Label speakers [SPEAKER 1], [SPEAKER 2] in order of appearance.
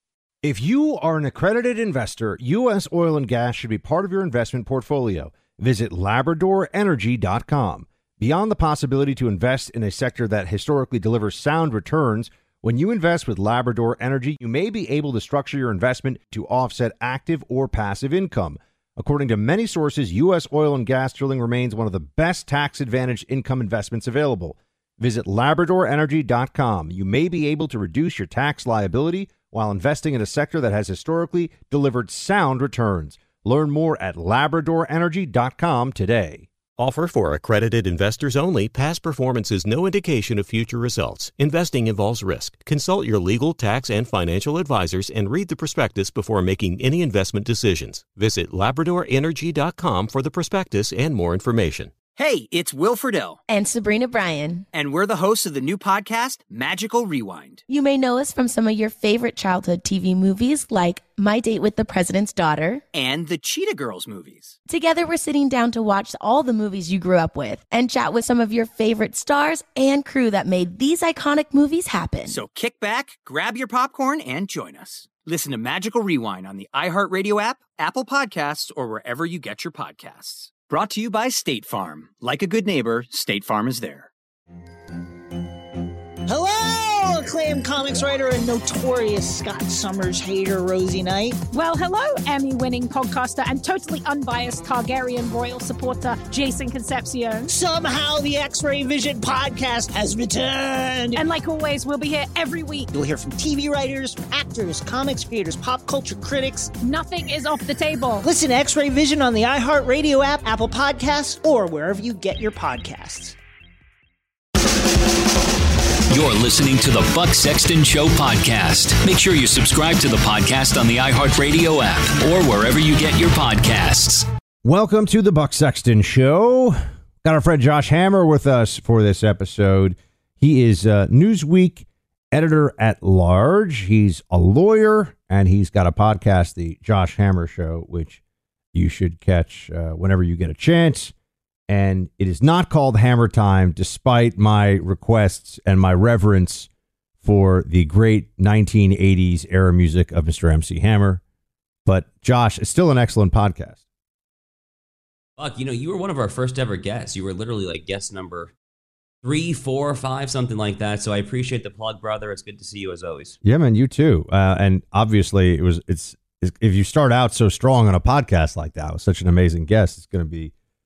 [SPEAKER 1] If you are an accredited investor, U.S. oil and gas should be part of your investment portfolio. Visit LabradorEnergy.com. Beyond the possibility to invest in a sector that historically delivers sound returns, when you invest with Labrador Energy, you may be able to structure your investment to offset active or passive income. According to many sources, U.S. oil and gas drilling remains one of the best tax advantaged income investments available. Visit LabradorEnergy.com. You may be able to reduce your tax liability while investing in a sector that has historically delivered sound returns. Learn more at labradorenergy.com today.
[SPEAKER 2] Offer for accredited investors only. Past performance is no indication of future results. Investing involves risk. Consult your legal, tax, and financial advisors and read the prospectus before making any investment decisions. Visit labradorenergy.com for the prospectus and more information.
[SPEAKER 3] Hey, it's Will Friedle.
[SPEAKER 4] And Sabrina Bryan.
[SPEAKER 3] And we're the hosts of the new podcast, Magical Rewind.
[SPEAKER 4] You may know us from some of your favorite childhood TV movies like My Date with the President's Daughter
[SPEAKER 3] and the Cheetah Girls movies.
[SPEAKER 4] Together, we're sitting down to watch all the movies you grew up with and chat with some of your favorite stars and crew that made these iconic movies happen.
[SPEAKER 3] So kick back, grab your popcorn, and join us. Listen to Magical Rewind on the iHeartRadio app, Apple Podcasts, or wherever you get your podcasts. Brought to you by State Farm. Like a good neighbor, State Farm is there.
[SPEAKER 5] Hello, acclaimed comics writer and notorious Scott Summers hater, Rosie Knight.
[SPEAKER 6] Well, hello, Emmy winning podcaster and totally unbiased Targaryen royal supporter, Jason Concepcion.
[SPEAKER 5] Somehow the X Ray Vision podcast has returned.
[SPEAKER 6] And like always, we'll be here every week.
[SPEAKER 5] You'll hear from TV writers, actors, comics creators, pop culture critics.
[SPEAKER 6] Nothing is off the table.
[SPEAKER 5] Listen to X Ray Vision on the iHeartRadio app, Apple Podcasts, or wherever you get your podcasts.
[SPEAKER 7] You're listening to the Buck Sexton Show podcast. Make sure you subscribe to the podcast on the iHeartRadio app or wherever you get your podcasts.
[SPEAKER 1] Welcome to the Buck Sexton Show. Got our friend Josh Hammer with us for this episode. He is uh, Newsweek editor at large. He's a lawyer and he's got a podcast, The Josh Hammer Show, which you should catch uh, whenever you get a chance and it is not called Hammer Time, despite my requests and my reverence for the great 1980s era music of Mr. MC Hammer. But Josh, it's still an excellent podcast.
[SPEAKER 8] Fuck, you know, you were one of our first ever guests. You were literally like guest number three, four, five, something like that. So I appreciate the plug, brother. It's good to see you as always.
[SPEAKER 1] Yeah, man, you too. Uh, and obviously, it was it's if you start out so strong on a podcast like that with such an amazing guest, it's going to be